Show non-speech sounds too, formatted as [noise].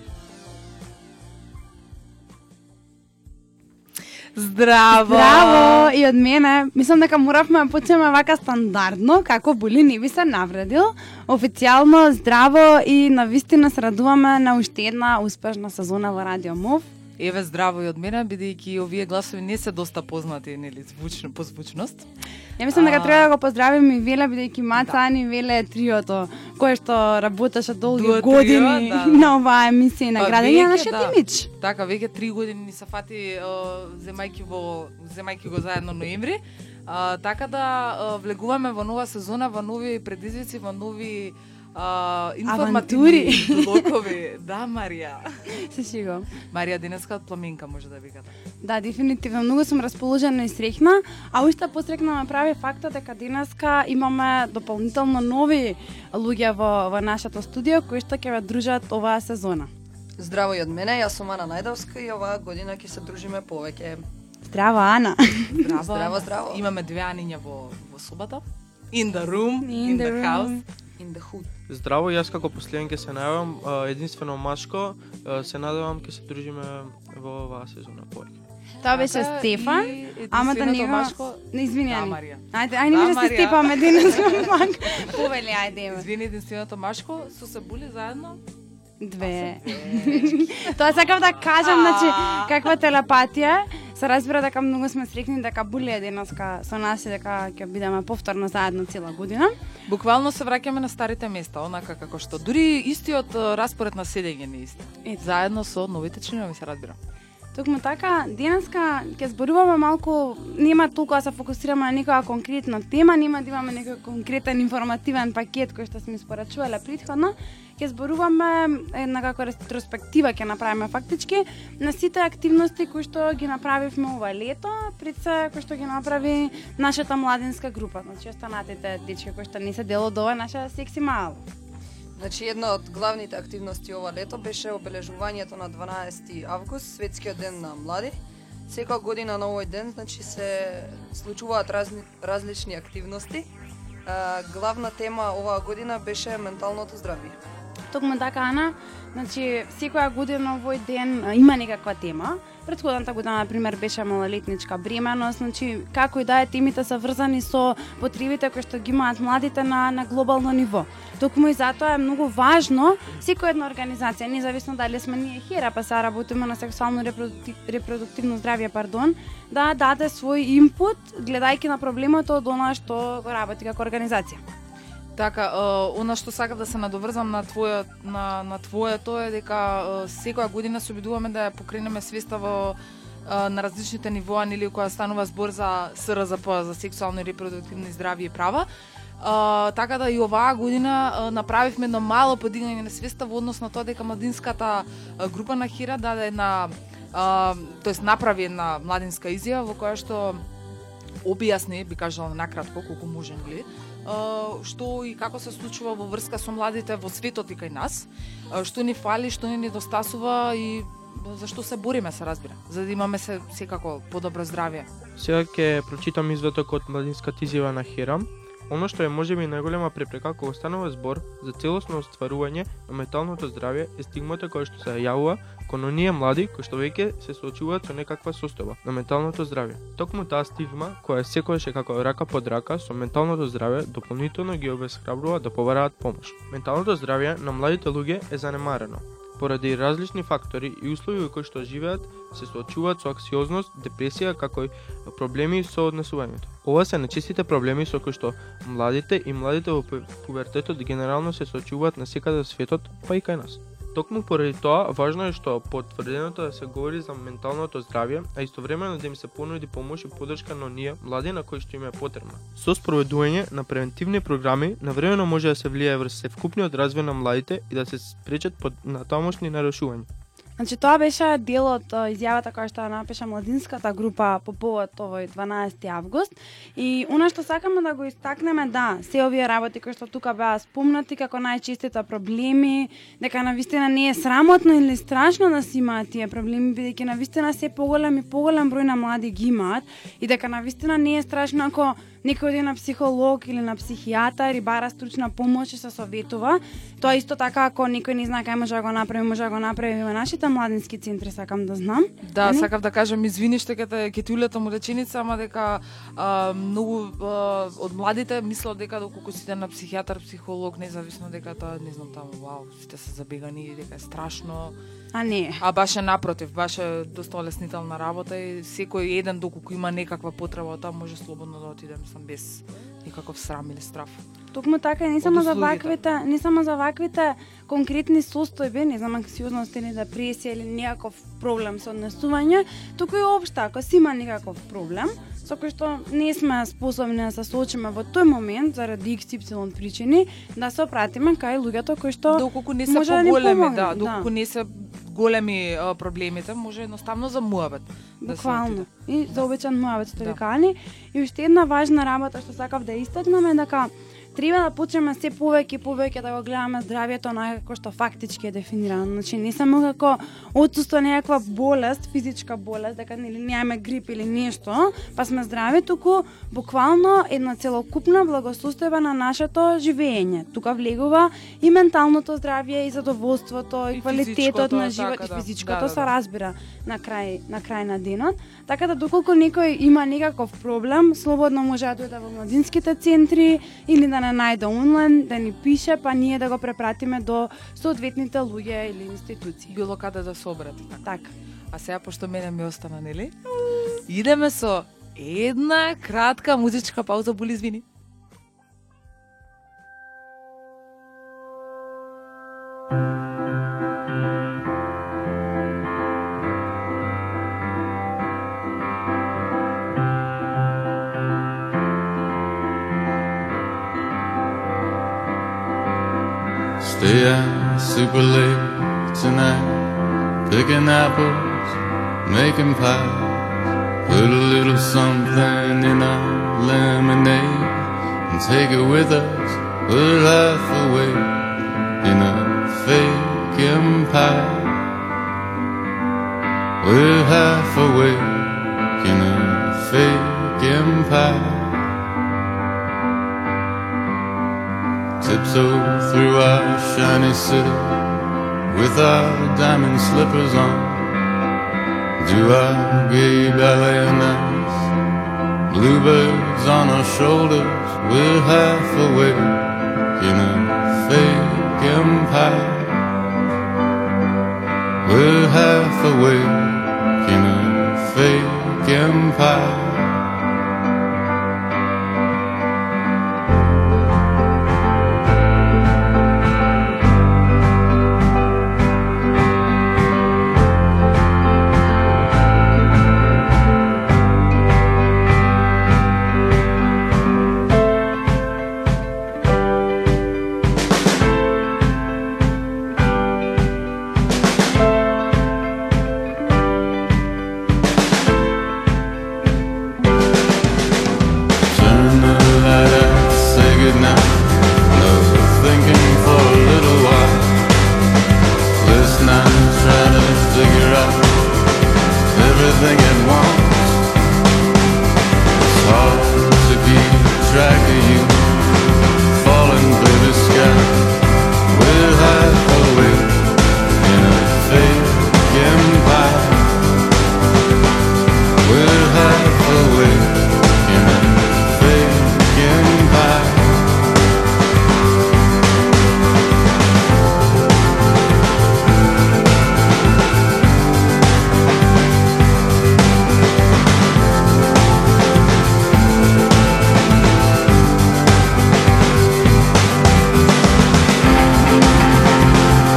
Здраво! Здраво! И од мене, мислам дека моравме да почнеме вака стандардно, како Були не би се навредил. Официјално здраво и на вистина се радуваме на уште една успешна сезона во Радио МОВ. Еве здраво и од мене, бидејќи овие гласови не се доста познати, нели, звучно по звучност. Ја мислам дека треба да го поздравим и Веле, бидејќи Маца Ани Веле е триото, кое што работеше долги Дуо трио, години да. [laughs] на оваа емисија и Па, наградење веќе, на нашиот да. имидж. Така, веќе три години ни се фати земајки во земајки го заедно ноември. А, така да влегуваме во нова сезона, во нови предизвици, во нови а, информативни блокови. Да, Марија. Се шиго. Марија денеска од пламенка може да викате. Да, дефинитивно многу сум расположена и среќна, а уште посрекна ме прави фактот дека денеска имаме дополнително нови луѓе во во нашето студио кои што ќе ве дружат оваа сезона. Здраво и од мене, јас сум Ана Најдовска и оваа година ќе се дружиме повеќе. Здраво, Ана. Здраво. Здраво, здраво. Имаме две аниња во во собата. In the room, In in, the the, room. house. In the hood. Здраво, јас како последен ќе се најавам, единствено машко, се надевам ќе се дружиме во оваа сезона повеќе. Тоа беше Стефан, ама да него... машко- Не, извини, Да, Ани. Ајде, ајде Да, ми да се степаме денеска пак. Повели, ајде. Извини, единственото машко со се були заедно. Две. [laughs] Тоа сакав да кажам, значи, каква телепатија. Се разбира дека многу сме срекни дека Були е денеска со нас и дека ќе бидеме повторно заедно цела година. Буквално се враќаме на старите места, онака како што дури истиот распоред на седење не е ист. Заедно со новите членови се разбира. Токму така, денеска ќе зборуваме малку, нема толку да се фокусираме на некоја конкретна тема, нема да имаме некој конкретен информативен пакет кој што сме испорачувале предходно, Ќе зборуваме една како ретроспектива ќе направиме фактички на сите активности кои што ги направивме ова лето, пред се кои што ги направи нашата младинска група, значи останатите дечки кои што не се дел од ова наша секси мал. Значи, една од главните активности ова лето беше обележувањето на 12 август, светскиот ден на млади. Секоја година на овој ден, значи, се случуваат разни, различни активности. А, главна тема оваа година беше менталното здравје. Токму така, Ана, значи, секоја година овој ден има некаква тема. Предходната година, на пример, беше малолетничка бременост, значи, како и да е, темите се врзани со потребите кои што ги имаат младите на, на глобално ниво. Токму и затоа е многу важно секоја една организација, независно дали сме ние хера, па се работиме на сексуално репродуктив, репродуктивно здравје, пардон, да даде свој импут гледајќи на проблемот од она што го работи како организација. Така, е, она што сакав да се надоврзам на твојот на на твоето е дека е, секоја година се обидуваме да ја покренеме свеста во е, на различните нивоа нели која станува збор за СРЗП за сексуално и репродуктивни здравје и права. Така да и оваа година направивме едно мало подигање на свеста во однос на тоа дека младинската група на Хира даде една uh, тоест направи една младинска изјава во која што објасни, би кажала накратко, колку можем ли, што и како се случува во врска со младите во светот и кај нас, што ни фали, што ни недостасува и за што се бориме, се разбира, за да имаме се секако подобро здравје. Сега ќе прочитам изведок од младинската изјава на Хирам. Оно што е можеби најголема препрека кога станува збор за целосно остварување на металното здравје е стигмата која што се јавува кон оние млади кои што веќе се соочуваат со некаква состојба на менталното здравје. Токму таа стигма, која секогаш е како рака под рака со менталното здравје, дополнително ги обесхрабрува да побараат помош. Менталното здравје на младите луѓе е занемарено поради различни фактори и услови во кои што живеат, се соочуваат со аксиозност, депресија, како и проблеми со однесувањето. Ова се најчестите проблеми со кои што младите и младите во пубертетот генерално се соочуваат на секаде светот, па и кај нас. Токму поради тоа, важно е што потврденото да се говори за менталното здравје, а истовремено да им се понуди помош и поддршка на оние млади на кои што им е потребна. Со спроведување на превентивни програми, навремено може да се влијае врз севкупниот развој на младите и да се спречат под натамошни нарушувања. Значи тоа беше дел од изјавата која што напиша младинската група по повод овој 12 август. И она што сакаме да го истакнеме да, се овие работи кои што тука беа спомнати како најчистите проблеми, дека на вистина не е срамотно или страшно да се имаат тие проблеми бидејќи на вистина се поголем и поголем број на млади ги имаат и дека на вистина не е страшно ако некој оди на психолог или на психијатар и бара стручна помош и се советува. Тоа исто така ако некој не знае кај може да го направи, може да го направи во нашите младински центри, сакам да знам. Да, Ани? сакав да кажам извини што ќе те ќе ти улетам реченица, ама дека а, многу а, од младите мислат дека доколку сите на психијатар, психолог, независно дека тоа не знам таму, вау, сите се забегани, дека е страшно. А не. А баш е напротив, баш е доста олеснителна работа и секој еден доколку има некаква потреба тоа може слободно да отиде, мислам без никаков срам или страф. Токму така, и не само за ваквите, не само за ваквите конкретни состојби, не знам анксиозност или депресија или некаков проблем со однесување, туку и општа, ако си има некаков проблем, со кој што не сме способни да се соочиме во тој момент заради XY причини, да се опратиме кај луѓето кои што Доколку не се може да поголеми, да, да. доколку не се големи а, проблемите, може едноставно за муабет. да Буквално. отиде. И за обичен муавет што Да. ви кани. И уште една важна работа што сакав да истакнам е дека треба да почнеме се повеќе и повеќе да го гледаме здравието онака како што фактички е дефинирано. Значи не само како отсуство на некаква болест, физичка болест, дека нели немаме грип или нешто, па сме здрави, туку буквално една целокупна благосостојба на нашето живење. Тука влегува и менталното здравје, и задоволството, и, И квалитетот на живот, така и да. физичкото Да, да, се да. разбира на крај на крај на денот. Така да доколку некој има некаков проблем, слободно може да дојде во младинските центри или да не најде онлайн, да ни пише, па ние да го препратиме до соодветните луѓе или институции. Било каде да се обрати. Така. Така. А сега, пошто мене ми остана, нели? Идеме со една кратка музичка пауза, боли извини. Making pies. Put a little something in our lemonade and take it with us. Put half away in a fake empire. We're half awake in a fake empire. Tiptoe through our shiny city with our diamond slippers on. Our gay ballet and. Bluebirds on our shoulders, we're half awake in a fake empire. We're half awake in a fake empire.